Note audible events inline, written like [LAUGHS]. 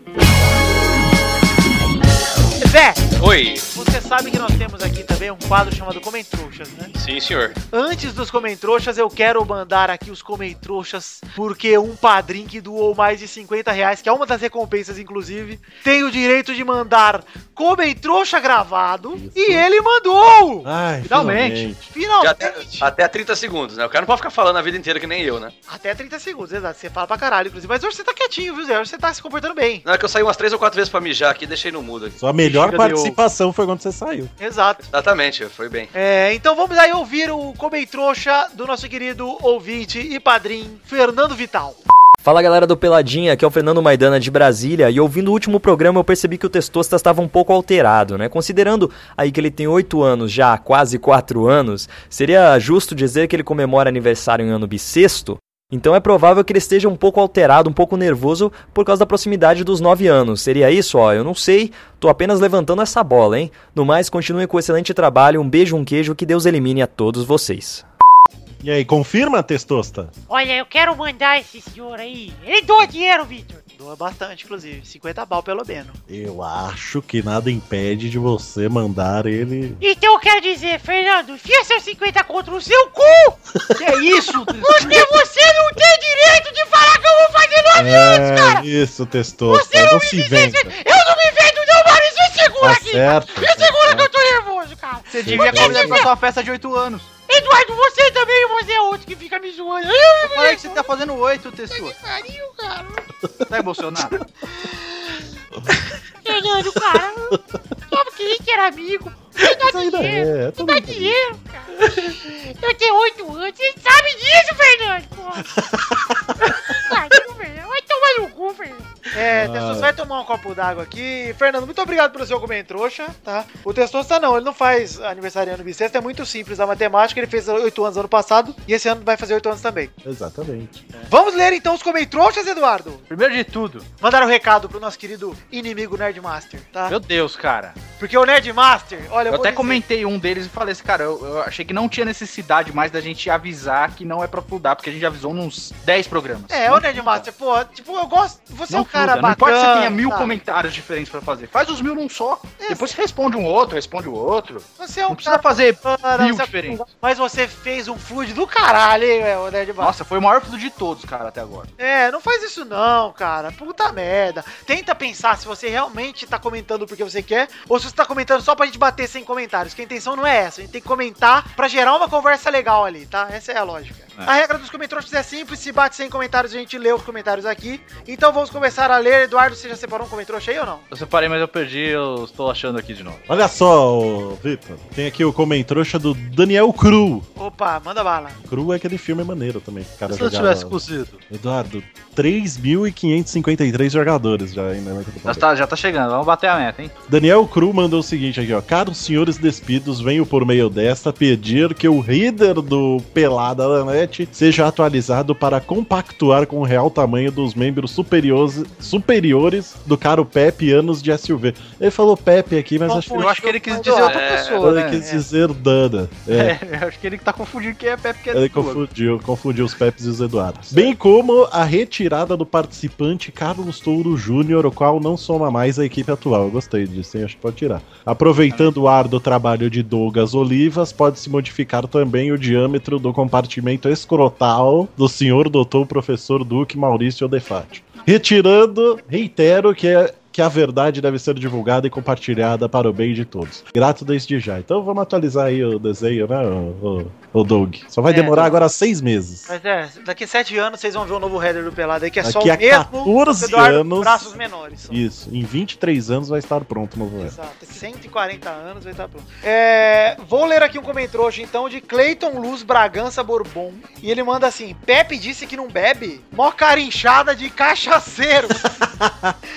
Zé, Oi. você sabe que nós temos aqui também um quadro chamado Comentrouxas, né? Sim, senhor. Antes dos Comentrouxas, eu quero mandar aqui os Comentrouxas, porque um padrinho que doou mais de 50 reais, que é uma das recompensas, inclusive, tem o direito de mandar Comentrouxa gravado, e ele mandou! Ai, Finalmente. finalmente. Já até, Finalmente! até 30 segundos, né? O cara não pode ficar falando a vida inteira que nem eu, né? Até 30 segundos, exato. Você fala pra caralho, inclusive. Mas hoje você tá quietinho, viu, Zé? Hoje você tá se comportando bem. Na hora que eu saí umas três ou quatro vezes pra mijar aqui, deixei no mudo aqui. Sua melhor Chega de participação foi quando você saiu. Exato. Exatamente, foi bem. É, então vamos aí ouvir o Comentrouxa do nosso querido ouvinte e padrinho, Fernando Vital. Fala galera do Peladinha, aqui é o Fernando Maidana de Brasília e ouvindo o último programa eu percebi que o Testostas estava um pouco alterado, né? Considerando aí que ele tem 8 anos já, quase 4 anos, seria justo dizer que ele comemora aniversário em ano bissexto? Então é provável que ele esteja um pouco alterado, um pouco nervoso por causa da proximidade dos 9 anos. Seria isso? Ó, eu não sei, tô apenas levantando essa bola, hein? No mais, continue com o excelente trabalho, um beijo, um queijo, que Deus elimine a todos vocês. E aí, confirma, Testosta? Olha, eu quero mandar esse senhor aí. Ele doa dinheiro, Victor. Doa bastante, inclusive. 50 bal, pelo menos. Eu acho que nada impede de você mandar ele. Então eu quero dizer, Fernando, enfia seus 50 contra o seu cu! Que é isso? Porque você não tem direito de falar que eu vou fazer nove anos, cara! É, isso, Testosta. Você não não se me inventa. inventa! Eu não me invento, não, Maurício! Me segura Tá aqui! certo. Me segura que eu tô nervoso, cara! Você devia convidar pra sua festa de 8 anos. Eduardo, você também, você é outro que fica me zoando! Eu Eu falei que você tá fazendo 8, textura. pariu, cara! Tá emocionado? Fernando, cara! "Ah, Só porque a gente era amigo! Me dá Isso ainda dinheiro! é, Me tudo dá bem. dinheiro, cara! Eu tenho oito anos, você sabe disso, Fernando! Pô. Pariu, velho! Vai tomar no cu, Fernando! É, Ah. Testosta vai tomar um copo d'água aqui. Fernando, muito obrigado pelo seu comentário, trouxa, tá? O Testosta não, ele não faz aniversário ano bissexto, é muito simples a matemática, ele fez 8 anos ano passado e esse ano vai fazer 8 anos também. Exatamente. Vamos ler então os comentários, Eduardo. Primeiro de tudo, Mandaram um recado pro nosso querido inimigo Nerdmaster, tá? é meu Deus, cara. Porque o Nerdmaster, olha, Eu vou até dizer- comentei um deles e falei assim, cara, eu, eu achei que não tinha necessidade mais da gente avisar que não é pra fludar, porque a gente avisou nos 10 programas. É, Não o Nerdmaster, pô, tipo, eu gosto. Você Não, é um cara não bacana. importa se você tenha mil tá? comentários diferentes pra fazer. Faz os mil num só. Depois você responde um outro, responde o outro. Você é Não um precisa cara fazer bacana, mil você é um- diferentes. mas você fez um fluid do caralho, hein, velho, o Nerdmaster. Nossa, foi o maior fludo de todos, cara, até agora. É, não faz isso não, cara. Puta merda. Tenta pensar se você realmente tá comentando porque você quer ou se você tá comentando só pra gente bater sem comentários. Que a intenção não é essa. A gente tem que comentar pra gerar uma conversa legal ali, tá? Essa é a lógica. A regra dos comentários é simples. Se bate sem comentários, a gente lê os comentários aqui. Então vamos começar a ler. Eduardo, você já separou um comentário aí ou não? Eu separei, mas eu perdi, eu estou achando aqui de novo. Olha só, ô, Vitor. Tem aqui o comentrouxa do Daniel Cru. Opa, manda bala. Cru é aquele filme maneiro também. que o Cara Se não jogava- tivesse cozido. Eduardo, 3.553 jogadores já ainda. Já tá, já tá chegando, vamos bater a meta, hein? Daniel Cru Gil mandou o seguinte aqui, ó. Caros senhores despidos, venho por meio desta pedir que o reader do Pelada da Net seja atualizado para compactuar com o real tamanho dos membros superiores, superiores do caro Pepe anos de SUV. Ele falou Pepe aqui, mas acho que Eu ele, acho que ele quis dizer outra pessoa, ele né? quis dizer Dana. É. É, eu acho que ele tá confundindo quem é Pepe que é Ele sua. confundiu, confundiu os Pepes e os Eduardos. Bem como a retirada do participante Carlos Touro Júnior, o qual não soma mais a equipe atual. Eu gostei disso, hein? Acho que pode tirar. Aproveitando o ar do trabalho de Douglas Olivas, pode-se modificar também o diâmetro do compartimento escrotal do senhor doutor professor Duque Maurício Odefati. Retirando, reitero que é que a verdade deve ser divulgada e compartilhada para o bem de todos. Grato desde já. Então vamos atualizar aí o desenho, né, o, o, o Doug? Só vai É. demorar agora seis meses. Mas é, daqui sete anos vocês vão ver o novo header do Pelado aí, que é só Daqui o a mesmo 14 Eduardo com anos. braços menores. Isso, em 23 anos vai estar pronto o novo [LAUGHS] era. Exato, 140 anos vai estar pronto. É, vou ler aqui um comentário hoje então de Cleiton Luz Bragança Bourbon. E ele manda assim: Pepe disse que não bebe? Mó carinchada de [LAUGHS] cachaceiro.